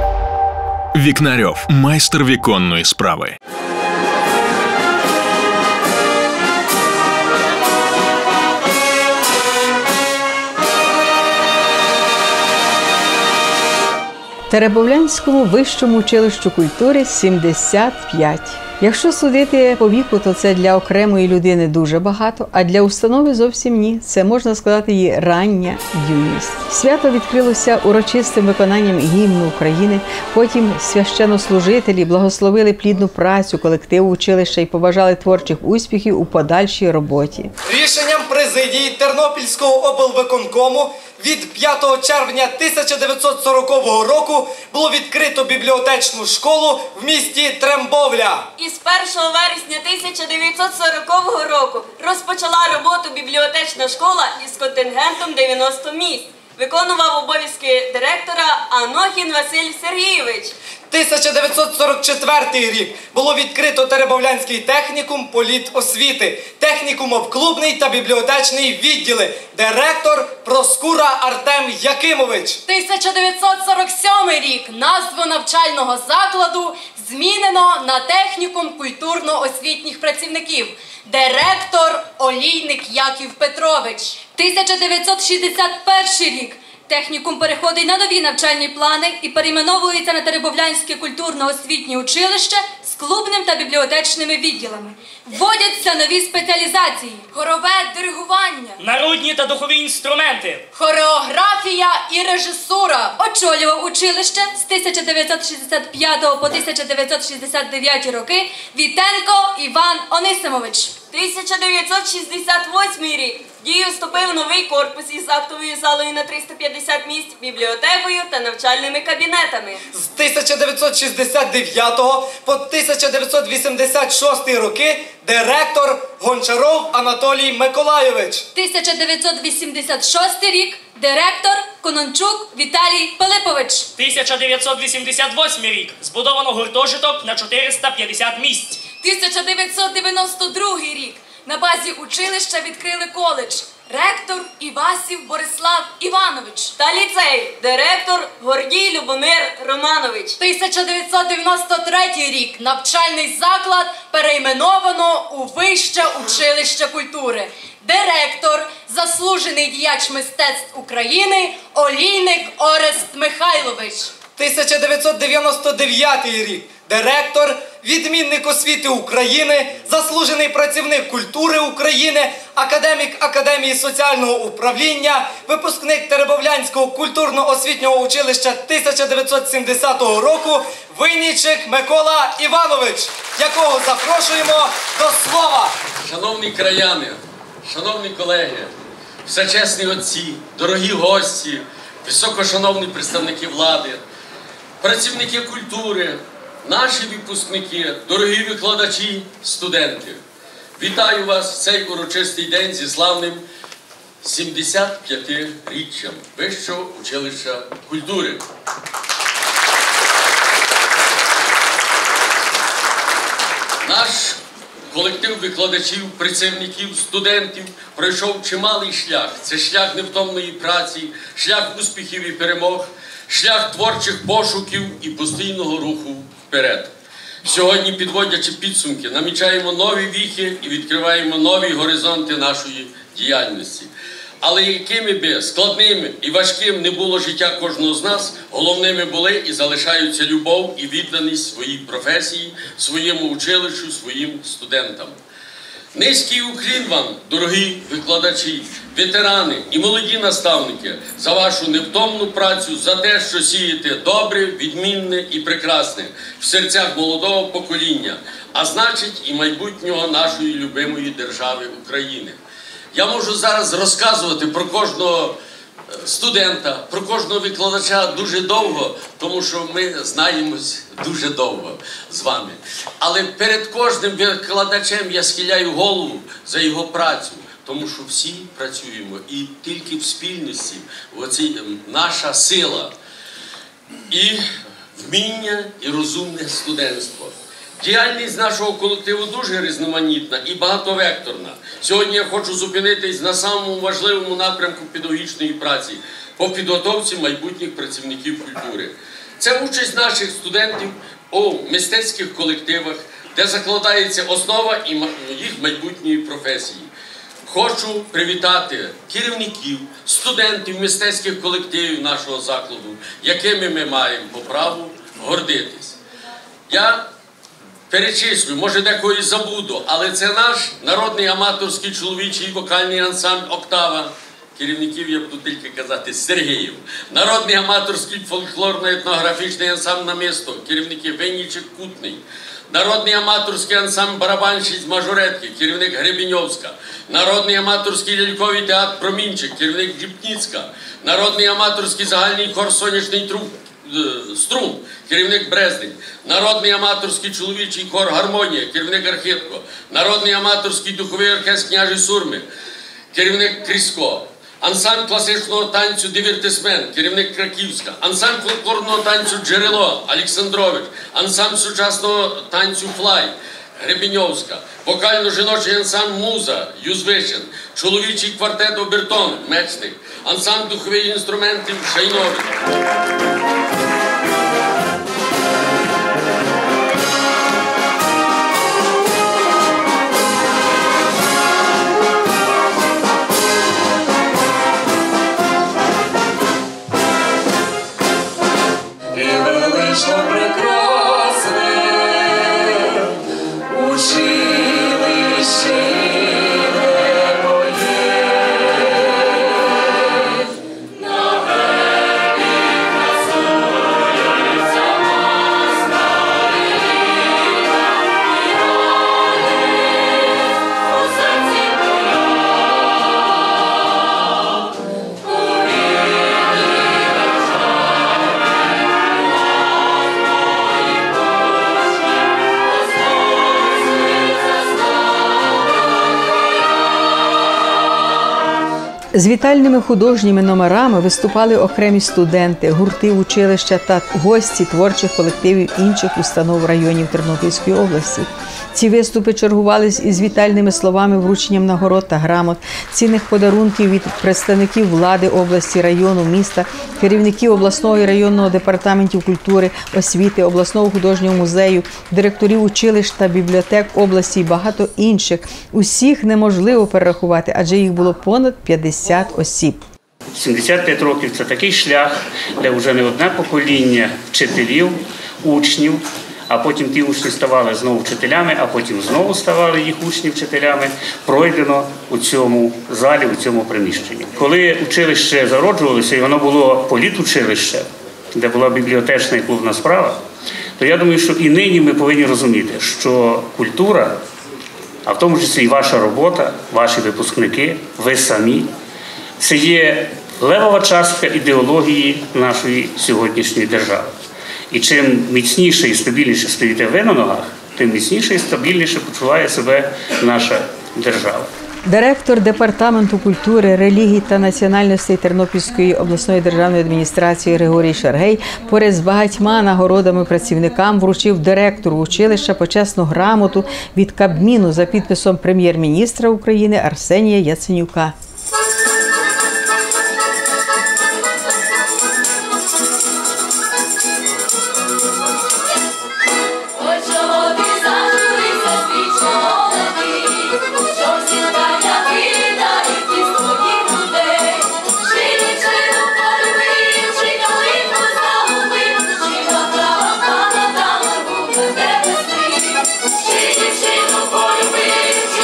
Вікнарьов майстер віконної справи. Теребовлянському вищому училищу культури 75. Якщо судити по віку, то це для окремої людини дуже багато, а для установи зовсім ні. Це можна сказати її рання юність. Свято відкрилося урочистим виконанням гімну України. Потім священнослужителі благословили плідну працю колективу училища і побажали творчих успіхів у подальшій роботі. Рішенням президії Тернопільського облвиконкому від 5 червня 1940 року було відкрито бібліотечну школу в місті Трембовля. Із 1 вересня 1940 року розпочала роботу бібліотечна школа із контингентом 90 місць. Виконував обов'язки директора Анохін Василь Сергійович. 1944 рік було відкрито Теребовлянський технікум політосвіти, технікумов-клубний та бібліотечний відділи, директор Проскура Артем Якимович. 1947 рік назву навчального закладу змінено на технікум культурно-освітніх працівників. Директор Олійник Яків Петрович. 1961 рік. Технікум переходить на нові навчальні плани і перейменовується на Теребовлянське культурно-освітнє училище клубним та бібліотечними відділами. Вводяться нові спеціалізації: хорове диригування, Народні та духові інструменти. Хореографія і режисура очолював училище з 1965 по 1969 роки Вітенко Іван Онисимович. 1968 рік. Дію вступив новий корпус із актовою залою на 350 місць, бібліотекою та навчальними кабінетами. З 1969 по 1986 роки директор Гончаров Анатолій Миколайович. 1986 рік директор Конончук Віталій Пилипович. 1988 рік. Збудовано гуртожиток на 450 місць. 1992 рік на базі училища відкрили коледж. Ректор Івасів Борислав Іванович. Та ліцей, директор Гордій Любомир Романович. 1993 рік навчальний заклад перейменовано у Вище училище культури. Директор, заслужений діяч мистецтв України Олійник Орест Михайлович. 1999 рік. Директор, відмінник освіти України, заслужений працівник культури України, академік Академії соціального управління, випускник Теребовлянського культурно-освітнього училища 1970 року, Виннічик Микола Іванович, якого запрошуємо до слова. Шановні краяни, шановні колеги, всечесні отці, дорогі гості, високошановні представники влади, працівники культури, наші випускники, дорогі викладачі, студенти. Вітаю вас в цей урочистий день зі славним 75-річчям Вищого училища культури. Наш колектив викладачів, працівників, студентів пройшов чималий шлях. Це шлях невтомної праці, шлях успіхів і перемог, шлях творчих пошуків і постійного руху вперед. Сьогодні, підводячи підсумки, намічаємо нові віхи і відкриваємо нові горизонти нашої діяльності. Але якими би складними і важким не було життя кожного з нас, головними були і залишаються любов і відданість своїй професії, своєму училищу, своїм студентам. Низький уклін вам, дорогі викладачі, ветерани і молоді наставники, за вашу невтомну працю, за те, що сієте добре, відмінне і прекрасне в серцях молодого покоління, а значить і майбутнього нашої любимої держави України. Я можу зараз розказувати про кожного студента, про кожного викладача дуже довго, тому що ми знаємось дуже довго з вами. Але перед кожним викладачем я схиляю голову за його працю, тому що всі працюємо і тільки в спільності оці ем, наша сила і вміння і розумне студентство. Діяльність нашого колективу дуже різноманітна і багатовекторна. Сьогодні я хочу зупинитись на самому важливому напрямку педагогічної праці по підготовці майбутніх працівників культури. Це участь наших студентів у мистецьких колективах, де закладається основа їх майбутньої професії. Хочу привітати керівників, студентів мистецьких колективів нашого закладу, якими ми маємо по праву гордитись. Я перечислю, може декоїсь забуду, але це наш народний аматорський чоловічий вокальний ансамбль Октава. Керівників я буду тільки казати Сергіїв. Народний аматорський фольклорно-етнографічний ансамбль намисто, керівники Виннічик Кутний. Народний аматорський ансамбль барабанщиць мажоретки, керівник Гребіньовська. Народний аматорський ляльковий театр Промінчик, керівник Джіпніцька. Народний аматорський загальний хор Сонячний труп Струм, керівник Брездень, народний аматорський чоловічий хор Гармонія, керівник Архитко, народний аматорський духовий оркестр княжі Сурми, керівник Крісько, ансамбль класичного танцю Дивертисмен, керівник Краківська, ансамбль фольклорного танцю Джерело Олександрович, ансамбль сучасного танцю Флай. Гребіньовська, вокально-жіночий ансамбль Муза, Юзвишин, чоловічий квартет Обертон, Мечник, ансамбль духових інструментів Шайнович. З вітальними художніми номерами виступали окремі студенти, гурти училища та гості творчих колективів інших установ районів Тернопільської області. Ці виступи чергувались із вітальними словами, врученням нагород та грамот, цінних подарунків від представників влади області, району, міста, керівників обласного і районного департаментів культури, освіти, обласного художнього музею, директорів училищ та бібліотек області і багато інших. Усіх неможливо перерахувати, адже їх було понад 50 осіб. 75 років це такий шлях, де вже не одне покоління вчителів, учнів, а потім ті учні ставали знову вчителями, а потім знову ставали їх учні вчителями, пройдено у цьому залі, у цьому приміщенні. Коли училище зароджувалося, і воно було політучилище, де була бібліотечна і клубна справа, то я думаю, що і нині ми повинні розуміти, що культура, а в тому числі і ваша робота, ваші випускники, ви самі, це є левова частка ідеології нашої сьогоднішньої держави. І чим міцніше і стабільніше стоїте ви на ногах, тим міцніше і стабільніше почуває себе наша держава. Директор департаменту культури, релігій та національностей Тернопільської обласної державної адміністрації Григорій Шаргей поряд з багатьма нагородами працівникам вручив директору училища почесну грамоту від Кабміну за підписом прем'єр-міністра України Арсенія Яценюка.